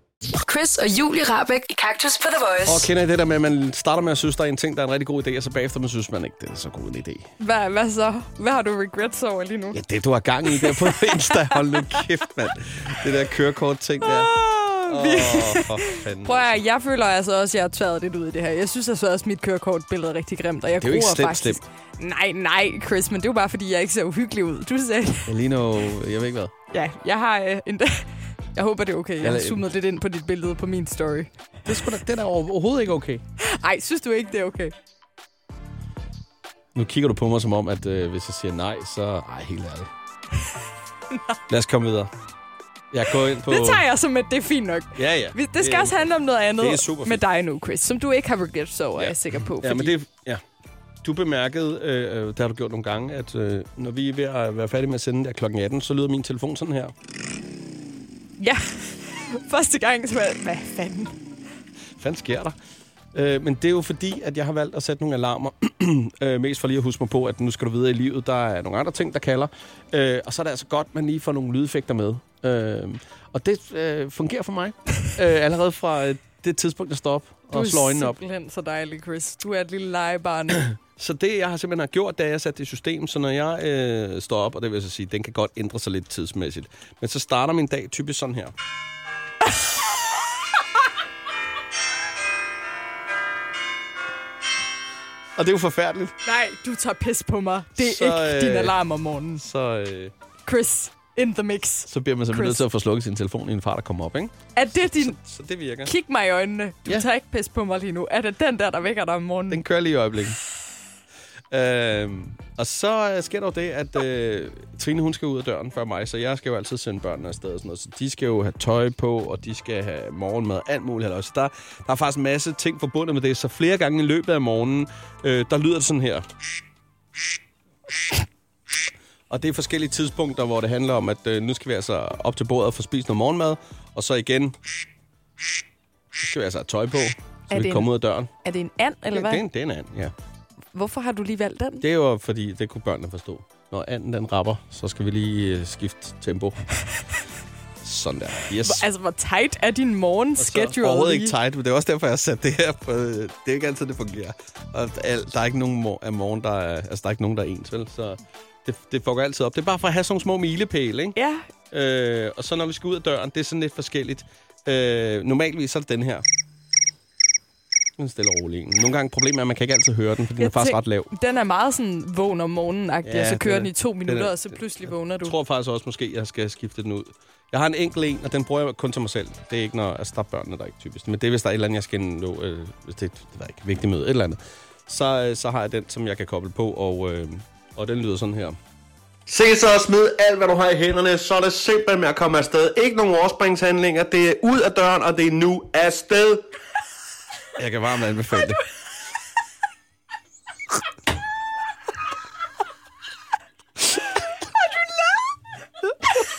Chris og Julie Rabeck i Kaktus på The Voice. Og oh, kender I det der med, at man starter med at synes, der er en ting, der er en rigtig god idé, og så bagefter man synes man ikke, det er så god en idé. Hvad, hvad så? Hvad har du regrets over lige nu? Ja, det du har gang i der på Insta. Hold nu kæft, mand. Det der kørekort-ting der. Åh, oh, for fanden. Ah, Prøv at, høre, jeg føler altså også, at jeg har tværet lidt ud i det her. Jeg synes altså også, at mit kørekortbillede er rigtig grimt, og jeg Det er jo ikke gruer slemt, faktisk. slemt. Nej, nej, Chris, men det er jo bare, fordi jeg ikke ser uhyggelig ud. Du sagde, Elino, jeg ved ikke hvad. ja, jeg har øh, en... Jeg håber, det er okay. Jeg har Eller- zoomet lidt ind på dit billede på min story. Det er, sgu da, det er da overhovedet ikke okay. Nej, synes du ikke, det er okay? Nu kigger du på mig som om, at øh, hvis jeg siger nej, så... Ej, helt ærligt. Lad os komme videre. Jeg går ind på... På... Det tager jeg som, at det er fint nok. Ja, ja. Øh, Vi- Det skal også handle om noget andet Det er super med fint. dig nu, Chris, som du ikke har regrets over, ja. er jeg sikker på. Ja, men det, ja. Du bemærkede, øh, øh, det har du gjort nogle gange, at øh, når vi er ved at være færdige med at sende der kl. 18, så lyder min telefon sådan her. Ja, første gang, så var jeg, hvad fanden? Hvad sker der? Øh, men det er jo fordi, at jeg har valgt at sætte nogle alarmer. øh, mest for lige at huske mig på, at nu skal du videre i livet. Der er nogle andre ting, der kalder. Øh, og så er det altså godt, at man lige får nogle lydeffekter med. Øh, og det øh, fungerer for mig. øh, allerede fra øh, det tidspunkt, jeg står op Du og slår er øjnene op. simpelthen så dejlig, Chris. Du er et lille legebarn. Så det, jeg har simpelthen har gjort, det er, at jeg satte det i system, så når jeg øh, står op, og det vil jeg så sige, den kan godt ændre sig lidt tidsmæssigt, men så starter min dag typisk sådan her. og det er jo forfærdeligt. Nej, du tager pis på mig. Det er Så, så, ikke din øh, alarm om morgenen. Så, øh, Chris, in the mix. så bliver man simpelthen Chris. nødt til at få slukket sin telefon i en fart, der kommer op, ikke? Er det din... Så det virker. Kig mig i øjnene. Du Ja. tager ikke pis på mig lige nu. Er det den der, der vækker dig om morgenen? Den kører lige i øjeblikket. Øhm, og så øh, sker der jo det, at øh, Trine hun skal ud af døren før mig, så jeg skal jo altid sende børnene afsted og sådan noget. Så de skal jo have tøj på, og de skal have morgenmad alt muligt. halløj. Så der, der er faktisk en masse ting forbundet med det, så flere gange i løbet af morgenen, øh, der lyder det sådan her. Og det er forskellige tidspunkter, hvor det handler om, at øh, nu skal vi altså op til bordet og få spist noget morgenmad, og så igen, nu skal vi altså have tøj på, så det vi kan en- komme ud af døren. Er det en and, eller hvad? Det, er en- det er en and, ja. Hvorfor har du lige valgt den? Det er jo fordi, det kunne børnene forstå. Når anden den rapper, så skal vi lige øh, skifte tempo. Sådan der. Yes. Hvor- Altså, hvor tight er din morgenschedule? Overhovedet lige? ikke tight, men det er også derfor, jeg har sat det her på. øh, Det er ikke altid, det fungerer. Og al- der er ikke nogen mor- af morgen, der er, altså, der er ikke nogen, der er ens, vel? Så det, det fucker altid op. Det er bare for at have sådan nogle små milepæle, ikke? Ja. Øh, og så når vi skal ud af døren, det er sådan lidt forskelligt. Øh, normalvis så er det den her. Den er stille og rolig. en. Nogle gange problemet er, at man kan ikke altid høre den, for den er Jeg faktisk tænk- ret lav. Den er meget sådan vågen om morgenen ja, Ja, og så kører det- den i to det- minutter, det- og så pludselig vågner du. Jeg tror faktisk også måske, jeg skal skifte den ud. Jeg har en enkelt en, og den bruger jeg kun til mig selv. Det er ikke, når altså, der er børnene, der er ikke typisk. Men det er, hvis der er et eller andet, jeg skal nå, øh, hvis det, det ved jeg ikke, vigtigt møde, et eller andet. Så, øh, så har jeg den, som jeg kan koble på, og, øh, og den lyder sådan her. Se så og smid alt, hvad du har i hænderne, så er det simpelthen med at komme afsted. Ikke nogen overspringshandlinger, det er ud af døren, og det er nu afsted. Jeg kan varmt anbefale det.